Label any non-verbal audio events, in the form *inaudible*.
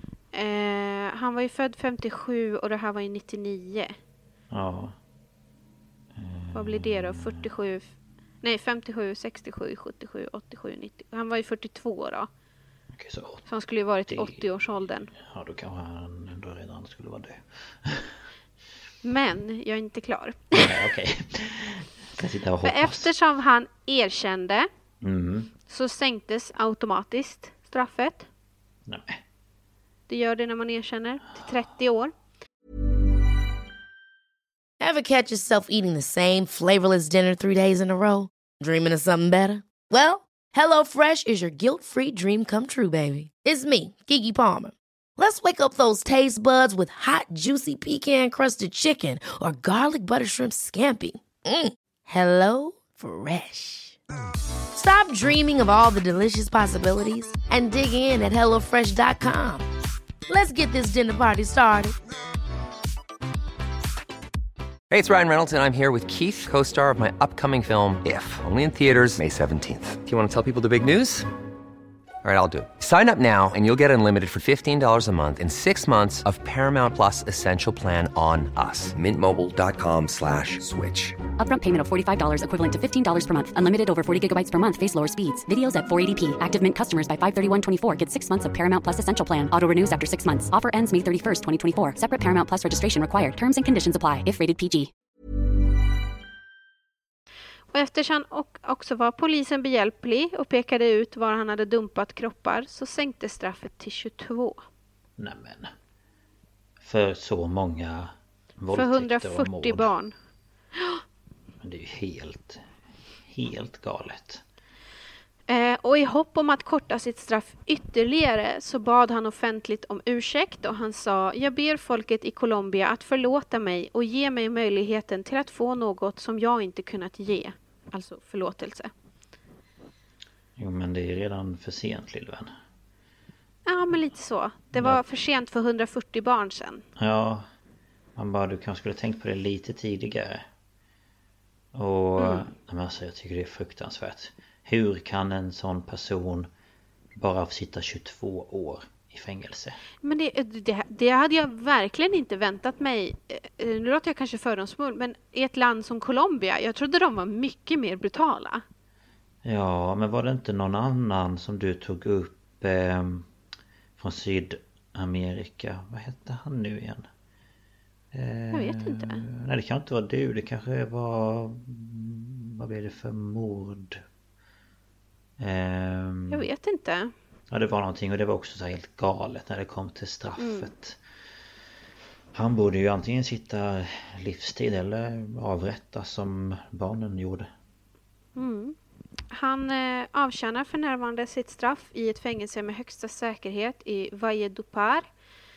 Eh, han var ju född 57 och det här var ju 99. Ja. Vad blir det då? 47? Nej, 57, 67, 77, 87, 90. Han var ju 42 då. Okej, så Så han skulle ju varit i 80. 80-årsåldern. Ja, då kanske han ändå redan skulle vara död. Men jag är inte klar. Nej, okej. Ska sitta och *laughs* För eftersom han erkände Mm. så sänktes automatiskt straffet. Nej. Det gör det när man erkänner till 30 år. Ever catch yourself eating the same flavorless dinner three days in a row? Dreaming of something better? Well, HelloFresh is your guilt-free dream come true, baby. It's me, Gigi Palmer. Let's wake up those taste buds with hot, juicy pecan-crusted chicken or garlic butter shrimp scampi. Mm. Hello Fresh. Stop dreaming of all the delicious possibilities and dig in at HelloFresh.com. Let's get this dinner party started. Hey, it's Ryan Reynolds, and I'm here with Keith, co star of my upcoming film, If, only in theaters, May 17th. Do you want to tell people the big news? Right, I'll do. Sign up now and you'll get unlimited for $15 a month in six months of Paramount Plus Essential Plan on us. Mintmobile.com slash switch. Upfront payment of $45 equivalent to $15 per month. Unlimited over 40 gigabytes per month. Face lower speeds. Videos at 480p. Active Mint customers by 531.24 get six months of Paramount Plus Essential Plan. Auto renews after six months. Offer ends May 31st, 2024. Separate Paramount Plus registration required. Terms and conditions apply if rated PG. Eftersom han också var polisen behjälplig och pekade ut var han hade dumpat kroppar så sänktes straffet till 22. Nämen. För så många För våldtäkter och 140 mord. barn. Men det är ju helt, helt galet. Eh, och i hopp om att korta sitt straff ytterligare så bad han offentligt om ursäkt och han sa Jag ber folket i Colombia att förlåta mig och ge mig möjligheten till att få något som jag inte kunnat ge. Alltså förlåtelse. Jo men det är redan för sent lillvän. Ja, men lite så. Det var för sent för 140 barn sen. Ja. Man bara, du kanske skulle tänkt på det lite tidigare. Och Mm. men alltså, jag tycker det är fruktansvärt. Hur kan en sån person bara sitta 22 år i fängelse? Men det, det, det hade jag verkligen inte väntat mig. Eh, Nu låter jag kanske fördomsfull, men i ett land som Colombia, jag trodde de var mycket mer brutala. Ja, men var det inte någon annan som du tog upp eh, från Sydamerika? Vad hette han nu igen? Eh, Jag vet inte. Nej, det kan inte vara du. Det kanske var... Vad blev det för mord? Ehm, Jag vet inte. Ja, det var någonting och det var också så helt galet när det kom till straffet. Mm. Han borde ju antingen sitta livstid eller avrättas som barnen gjorde. Han eh, avtjänar för närvarande sitt straff i ett fängelse med högsta säkerhet i Valledupar.